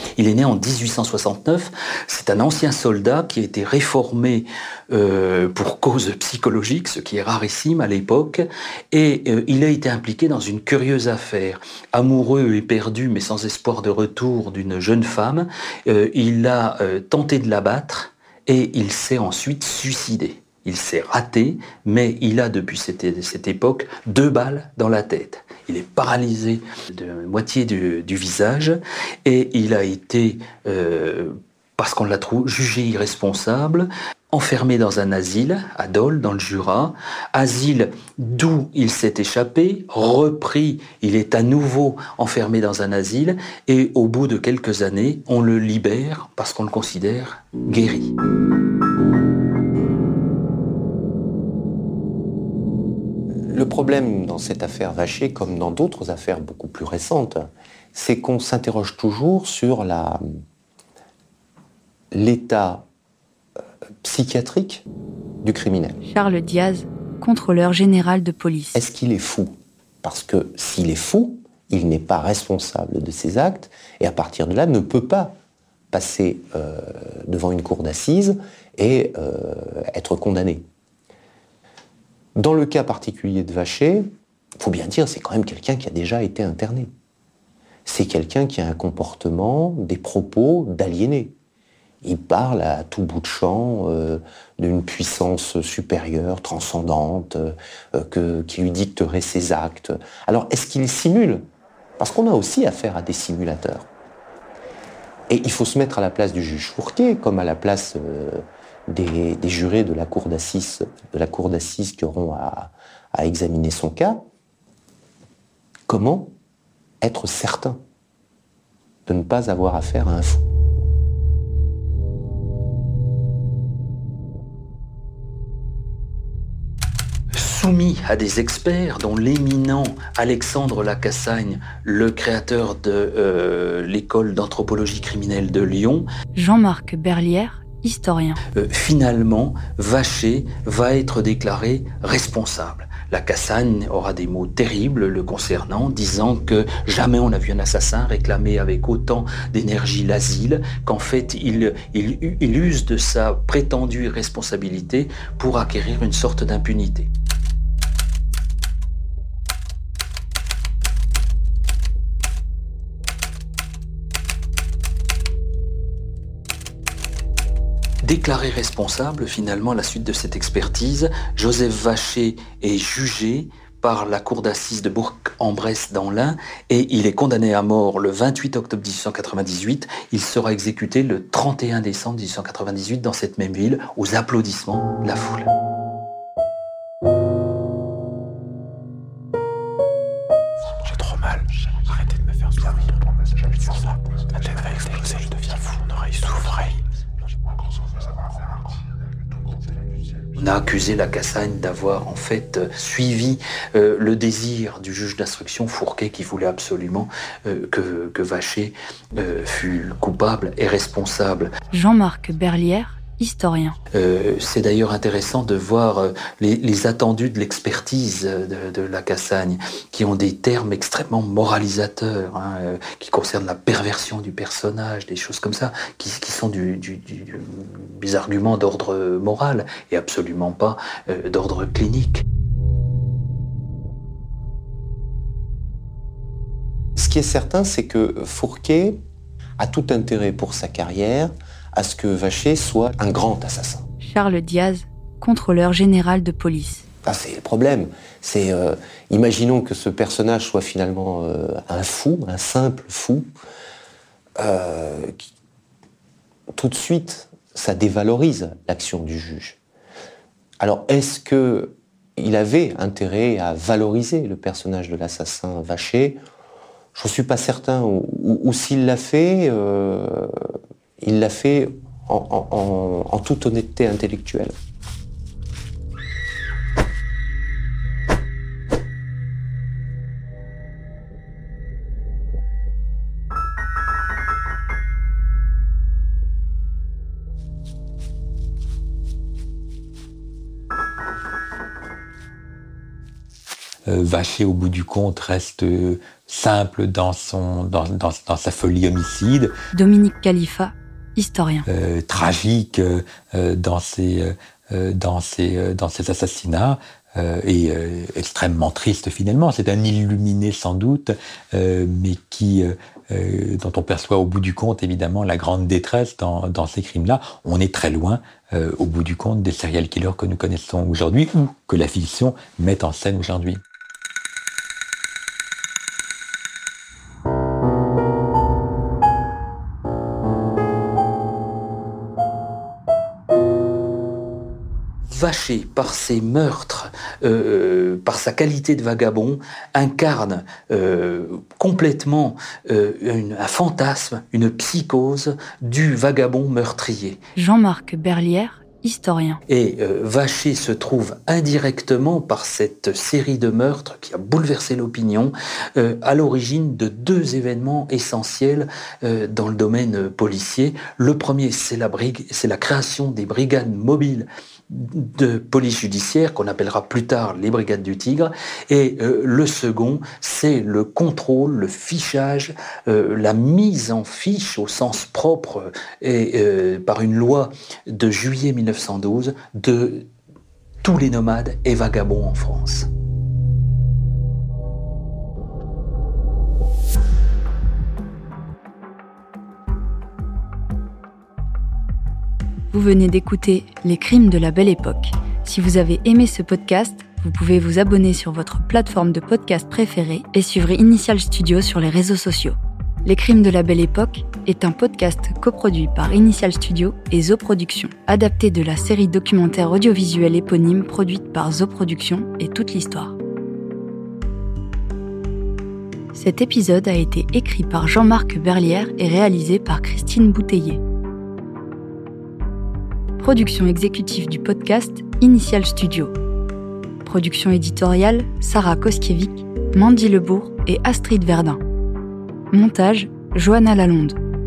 Il est né en 1869. C'est un ancien soldat qui a été réformé euh, pour cause psychologique, ce qui est rarissime à l'époque. Et euh, il a été impliqué dans une curieuse affaire. Amoureux et perdu, mais sans espoir de retour d'une jeune femme, il a tenté de l'abattre et il s'est ensuite suicidé. Il s'est raté, mais il a depuis cette, époque deux balles dans la tête. Il est paralysé de moitié du, visage et il a été, euh, parce qu'on l'a jugé irresponsable, enfermé dans un asile à Dole, dans le Jura, asile d'où il s'est échappé, repris, il est à nouveau enfermé dans un asile, et au bout de quelques années, on le libère parce qu'on le considère guéri. Le problème dans cette affaire Vacher, comme dans d'autres affaires beaucoup plus récentes, c'est qu'on s'interroge toujours sur l'état euh, psychiatrique du criminel. Charles Diaz, contrôleur général de police. Est-ce qu'il est fou? Parce que s'il est fou, il n'est pas responsable de ses actes et à partir de là ne peut pas passer euh, devant une cour d'assises et euh, être condamné. Dans le cas particulier de Vacher, il faut bien dire, c'est quand même quelqu'un qui a déjà été interné. C'est quelqu'un qui a un comportement, des propos d'aliéné. Il parle à tout bout de champ euh, d'une puissance supérieure, transcendante, euh, qui lui dicterait ses actes. Alors, est-ce qu'il simule? Parce qu'on a aussi affaire à des simulateurs. Et il faut se mettre à la place du juge Fourquet, comme à la place euh, des, jurés de la cour d'assises, de la cour d'assises qui auront à, à examiner son cas, comment être certain de ne pas avoir affaire à un fou? Soumis à des experts dont l'éminent Alexandre Lacassagne, le créateur de euh, l'école d'anthropologie criminelle de Lyon. Jean-Marc Berlière, Euh, finalement, Vacher va être déclaré responsable. La Cassagne aura des mots terribles le concernant, disant que jamais on n'a vu un assassin réclamer avec autant d'énergie l'asile, qu'en fait il, il use de sa prétendue responsabilité pour acquérir une sorte d'impunité. Déclaré responsable, finalement, à la suite de cette expertise, Joseph Vacher est jugé par la cour d'assises de Bourg-en-Bresse dans l'Ain et il est condamné à mort le 28 octobre 1898. Il sera exécuté le 31 décembre 1898 dans cette même ville aux applaudissements de la foule. Accusé la Cassagne d'avoir en fait suivi euh, le désir du juge d'instruction Fourquet qui voulait absolument euh, que, que, Vacher euh, fût coupable et responsable. Jean-Marc Berlière historien. Euh, c'est d'ailleurs intéressant de voir euh, les, attendus de l'expertise de, la Cassagne, qui ont des termes extrêmement moralisateurs, hein, euh, qui concernent la perversion du personnage, des choses comme ça, qui, sont du, des arguments d'ordre moral et absolument pas d'ordre clinique. Ce qui est certain, c'est que Fourquet a tout intérêt pour sa carrière à ce que Vacher soit un grand assassin. Charles Diaz, contrôleur général de police. Ah, c'est le problème. C'est, euh, imaginons que ce personnage soit finalement euh, un fou, un simple fou. Euh, tout de suite, ça dévalorise l'action du juge. Alors, est-ce que il avait intérêt à valoriser le personnage de l'assassin Vacher? J'en suis pas certain. Ou, s'il l'a fait, il l'a fait en toute honnêteté intellectuelle. Euh, Vacher, au bout du compte, reste euh, simple dans, son, dans, dans, sa folie homicide. Dominique Khalifa, historien. Euh, tragique dans, ses, dans, ses, dans ses assassinats. et extrêmement triste finalement. C'est un illuminé sans doute, mais qui, dont on perçoit au bout du compte évidemment la grande détresse dans, dans ces crimes-là. On est très loin, au bout du compte, des serial killers que nous connaissons aujourd'hui ou que la fiction met en scène aujourd'hui. Par ses meurtres, euh, par sa qualité de vagabond, incarne euh, complètement euh, un fantasme, une psychose du vagabond meurtrier. Jean-Marc Berlière, historien. Et Vacher se trouve indirectement par cette série de meurtres qui a bouleversé l'opinion à l'origine de deux événements essentiels dans le domaine policier. Le premier, c'est la, la création des brigades mobiles de police judiciaire qu'on appellera plus tard les brigades du Tigre. Et euh, le second, c'est le contrôle, le fichage, euh, la mise en fiche au sens propre et euh, par une loi de juillet 1912 de tous les nomades et vagabonds en France. Vous venez d'écouter Les crimes de la belle époque. Si vous avez aimé ce podcast, vous pouvez vous abonner sur votre plateforme de podcast préférée et suivre Initial Studio sur les réseaux sociaux. Les crimes de la belle époque est un podcast coproduit par Initial Studio et Zo Productions, adapté de la série documentaire audiovisuelle éponyme produite par Zo Productions et toute l'histoire. Cet épisode a été écrit par Jean-Marc Berlière et réalisé par Christine Bouteiller. Production exécutive du podcast Initial Studio. Production éditoriale Sarah Koskiewicz, Mandy Lebourg et Astrid Verdun. Montage Johanna Lalonde.